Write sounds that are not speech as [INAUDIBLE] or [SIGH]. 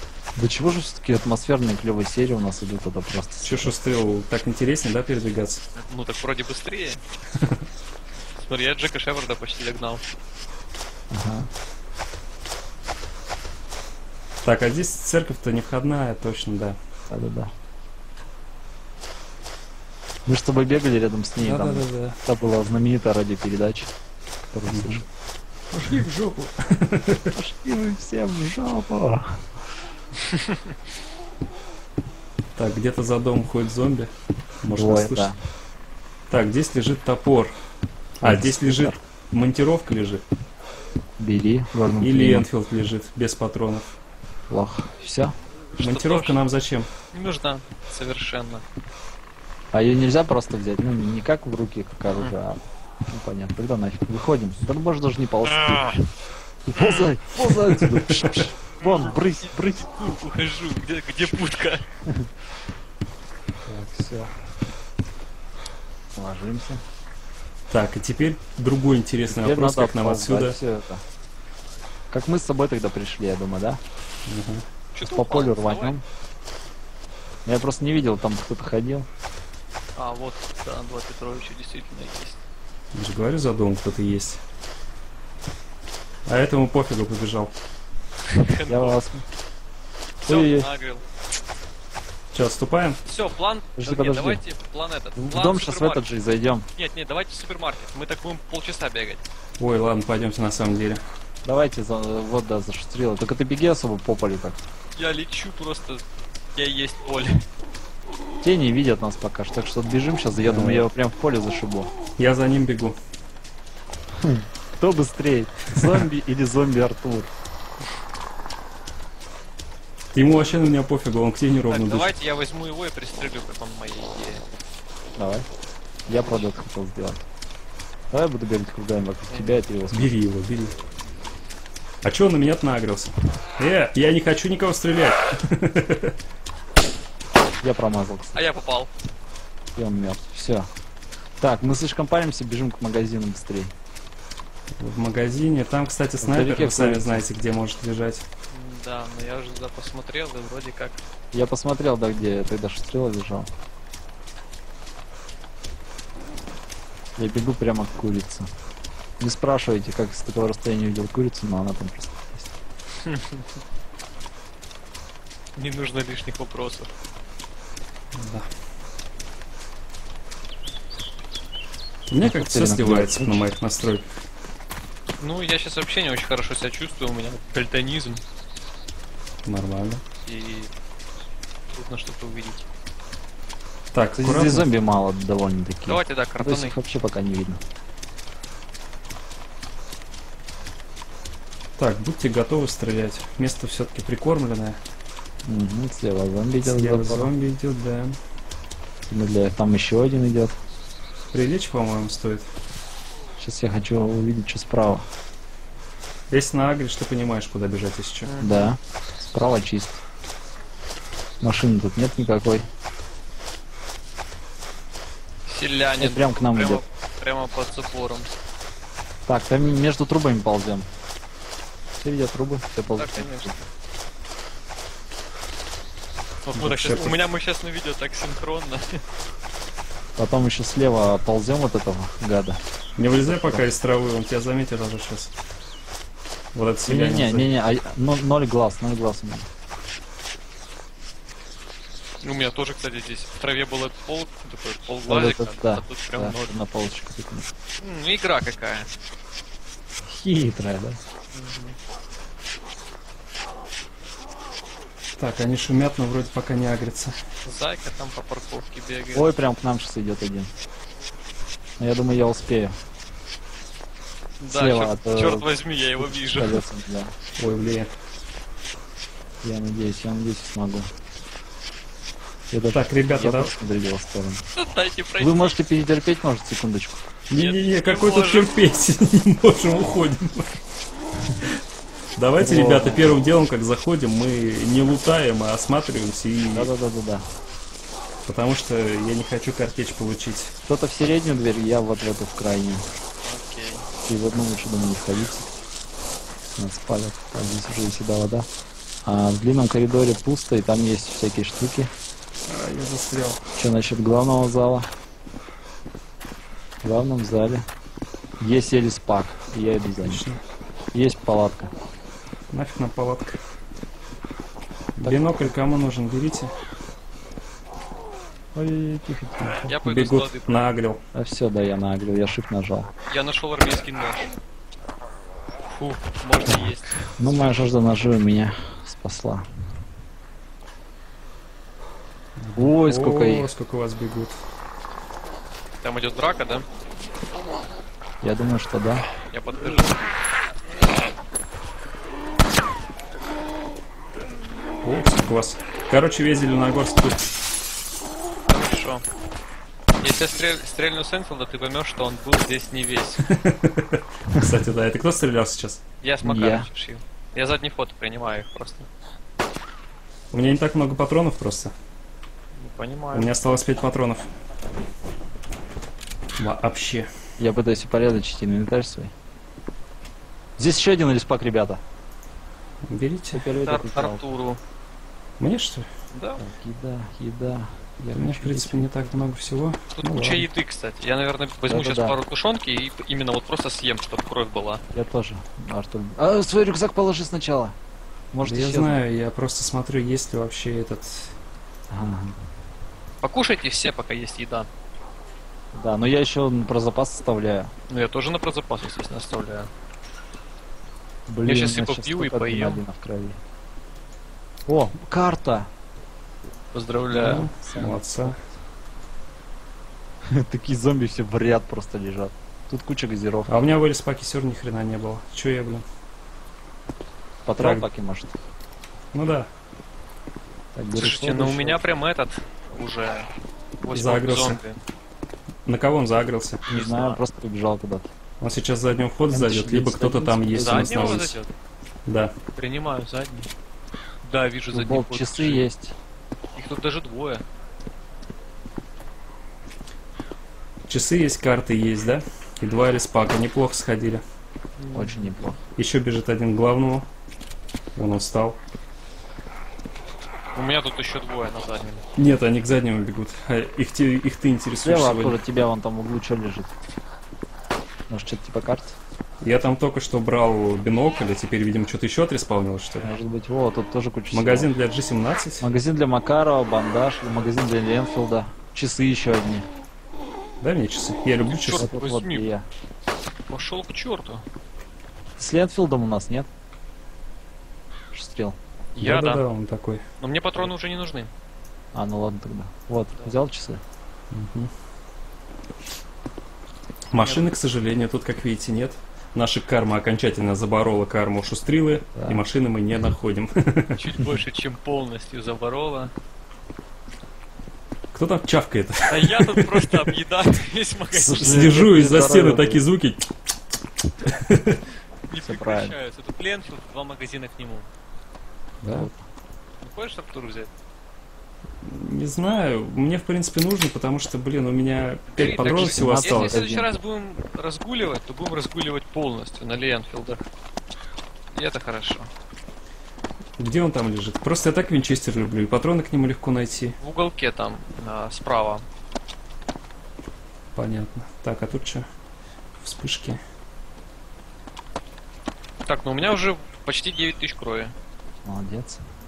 Да чего же все-таки атмосферные клевые серии у нас идут, это просто... Че, шустрил, так интереснее, да, передвигаться? Ну так вроде быстрее. [LAUGHS] Смотри, я Джека Шеварда почти догнал. Ага. Так, а здесь церковь-то не входная, точно, да. Да-да-да. Мы с тобой бегали рядом с ней, там да. это была знаменитая радиопередача. Пошли в жопу. [LAUGHS] Пошли вы все в жопу! [LAUGHS] Так, где-то за дом ходит зомби. Можно Двое, слышать. да. Так, здесь лежит топор. А, здесь лежит монтировка лежит. Бери, Или. Энфилд лежит, без патронов. Плохо. Все? Монтировка нам зачем? Не нужна совершенно. А ее нельзя просто взять, ну не как в руки, как оружие, а... Ну понятно, тогда нафиг. Выходим. Да можно даже не ползти. А, [LAUGHS] Ползай, ползай отсюда. [LAUGHS] Вон, брысь, брысь. Ухожу. Где, где будка? Так, все. Ложимся. Так, и теперь другой интересный Теперь вопрос, как нам отсюда. Как мы с собой тогда пришли, я думаю, да? Что-то По полю рванем. Я просто не видел, там кто-то ходил. А, вот, да, два Петровича действительно есть. Я же говорю, за домом кто-то есть. А этому пофигу побежал. Я вас... Все, нагрел. Что, отступаем? Все, план. Подожди, Нет, давайте план этот. В план дом сейчас в этот же и зайдем. Нет, нет, давайте в супермаркет. Мы так будем полчаса бегать. Ой, ладно, пойдемте на самом деле. Давайте, за, вот, да, зашустрила. Только ты беги особо по полю так. Я лечу просто. Я есть поле. Те не видят нас пока что, так что бежим сейчас, я думаю, я его прям в поле зашибу. Я за ним бегу. Кто быстрее, [LAUGHS] зомби или зомби Артур? Ему вообще на меня пофигу, он к тебе Так, неровно дышит. давайте я возьму его и пристрелю, как он моей идеи. Давай. Я это хотел сделать. Давай я буду бегать кругами вокруг тебя, и ты его Бери его, бери. А чё он на меня-то нагрелся? Э, я не хочу никого стрелять. [LAUGHS] Я промазал, кстати, А я попал. и он мертв. Все. Так, мы слишком палимся, бежим к магазину быстрее. В магазине, там, кстати, снайпер, Вдалеке вы сами знаете, где может лежать. Да, но я уже туда посмотрел, и вроде как. Я посмотрел, да, где я тогда шустрила лежал. Я бегу прямо к курице. Не спрашивайте, как с такого расстояния видел курицу, но она там просто есть. Не нужно лишних вопросов. Да. У меня Ну, как-то все на сливается на моих настройках. Ну, я сейчас вообще не очень хорошо себя чувствую, у меня дальтонизм, Нормально. и трудно что-то увидеть. Так, Кстати, здесь зомби мало довольно-таки. Давайте, да, есть картоны. их вообще пока не видно. Так, будьте готовы стрелять. Место все-таки прикормленное. Угу, слева зомби идет. Слева забор. зомби идет, да. Медля- Там еще один идет. Прилечь, по-моему, стоит. Сейчас я хочу увидеть, что справа. Если на агре, что понимаешь, куда бежать, если что. Да, справа чист. Машины тут нет никакой. Селянин. Вот прям к нам прямо, идет. прямо под запором. Так, там между трубами ползем. Все видят трубы, все ползут. конечно. Вот мы так Вообще щас- тут- у меня мы сейчас на видео так синхронно. Потом еще слева ползем от этого гада. Не вылезай пока из травы, он тебя заметит уже сейчас. Вот это селянин. Не-не, за- не-не, а, но- ноль глаз, ноль глаз у меня. У меня тоже, кстати, здесь в траве было пол, такой Вот полглазика, это да, а тут прям да, ноль. на полочку такую. М, игра какая. Хитрая, да? Так, они шумят, но вроде пока не агрятся. Зайка там по парковке бегает. Ой, прям к нам сейчас идет один. Но я думаю, я успею. Да, слева черт, от, э, черт возьми, я его вижу. Колесом, да. Ой, блин. Я надеюсь, я надеюсь, смогу. Я даже Так, ребята, я да? посмотрю в его сторону. Дайте пройти. Вы можете перетерпеть, может, секундочку. Не-не-не, какой не тут терпеть, [LAUGHS] не можем, уходим. Давайте, Вот. ребята, первым делом, как заходим, мы не лутаем, а осматриваемся, и... Да-да-да-да-да. потому что я не хочу картечь получить. Кто-то в среднюю дверь, я вот в эту в крайнюю. Окей. И в одну лучше дома не. Нас спалят. А здесь уже есть всегда вода. А в длинном коридоре пусто, и там есть всякие штуки. А, я застрял. Что насчет главного зала? В главном зале есть Элиспак, и я иду за ним. Есть палатка. Нафиг нам палатка. Бинокль кому нужен, берите. Ой, тихо, тихо. Я пойду Бегут склады. А все, да, я нагрел, я shift нажал. Я нашел армейский нож. Фу, можно есть. Ну, моя жажда ножа меня спасла. Ой, сколько О, их. сколько у вас бегут. Там идет драка, да? Я думаю, что да. Я поддержу. О, сколько у вас. Короче, весь Зеленогорск тут. Если я стрель, стрельну Сенфилда, ты поймешь, что он был здесь не весь. [LAUGHS] Кстати, да, это кто стрелял сейчас? Я с Макарычем шил. Я задний фото принимаю их просто. У меня не так много патронов просто. Не У понимаю. меня осталось 5 патронов. Вообще. Я пытаюсь упорядочить инвентарь свой. Здесь еще один Элиспак, ребята. Берите. Ар-. Артуру. Мне что ли? Да. Так, еда, еда. Я У меня, в принципе, не так много всего. Тут Ну куча ладно. еды, кстати. Я, наверное, возьму сейчас Да-да-да. пару тушенки и именно вот просто съем, чтобы кровь была. Я тоже. Артур. А, свой рюксак положи сначала. Может, Да я знаю, я просто смотрю, есть ли вообще этот Ага. Покушайте все, пока есть еда. Да, но я еще про запас оставляю. Ну я тоже на прозапас, естественно, оставляю. Блин, у меня и попью, и поем. в крови. О, карта! Поздравляю. Молодца. [LAUGHS] Такие зомби все в ряд просто лежат. Тут куча газиров. А у меня в Элиспаке все равно ни хрена не было. Че я, блин? Патрон так. так и может. Ну да. Так, Слушайте, ну у меня прям этот уже Загрелся. зомби. На кого он загрелся? Не не знаю, знаю. просто побежал куда-то. Он сейчас входа Там зайдет, либо кто-то там есть у нас на улице. Да. Принимаю задний. Да, вижу задний Боб, ход. часы есть. Тут даже двое. Часы есть, карты есть, да? И два Элиспака. Неплохо сходили. Очень неплохо. Еще бежит один к главному. Он встал. У меня тут еще двое на заднем. Нет, они к заднему бегут. А их, те- их ты интересуешь Слева сегодня. откуда тебя вон там в углу что лежит? Может, что-то типа карты? Я там только что брал бинокль, а теперь, видимо, что-то еще отреспаунилось, что ли? Может быть, вот, тут тоже куча всего. Магазин для G17? Магазин для Макарова, бандаж, магазин для Ленфилда. Часы еще одни. Дай мне часы. Я люблю часы. Чёрт Вот, вот я. Пошел к черту. С Ленфилдом у нас нет? Шестрел. Я да. Да, он такой. Но мне патроны уже не нужны. А, ну ладно тогда. Вот, взял часы. Мгм. Машины, к сожалению, тут, как видите, нет. Наша карма окончательно заборола карму шустрилы, Да. и машины мы не находим. [LAUGHS] Чуть больше, чем полностью заборола. Кто там чавкает? А я тут просто объедаю [LAUGHS] весь магазин. Слежу из-за стены такие звуки. Не прекращаются. Тут Ленфилд, два магазина к нему. Да. Не хочешь Артур взять? Не знаю, мне в принципе нужно, потому что, блин, у меня 5 Так, патронов если всего нас- Если в осталось. следующий раз будем разгуливать, то будем разгуливать полностью на Ленфилдах. И это хорошо. Где он там лежит? Просто я так винчестер люблю, и патроны к нему легко найти. В уголке там, а, справа. Понятно. Так, а тут что? Вспышки. Так, ну у меня уже почти 9 тысяч крови. Молодец.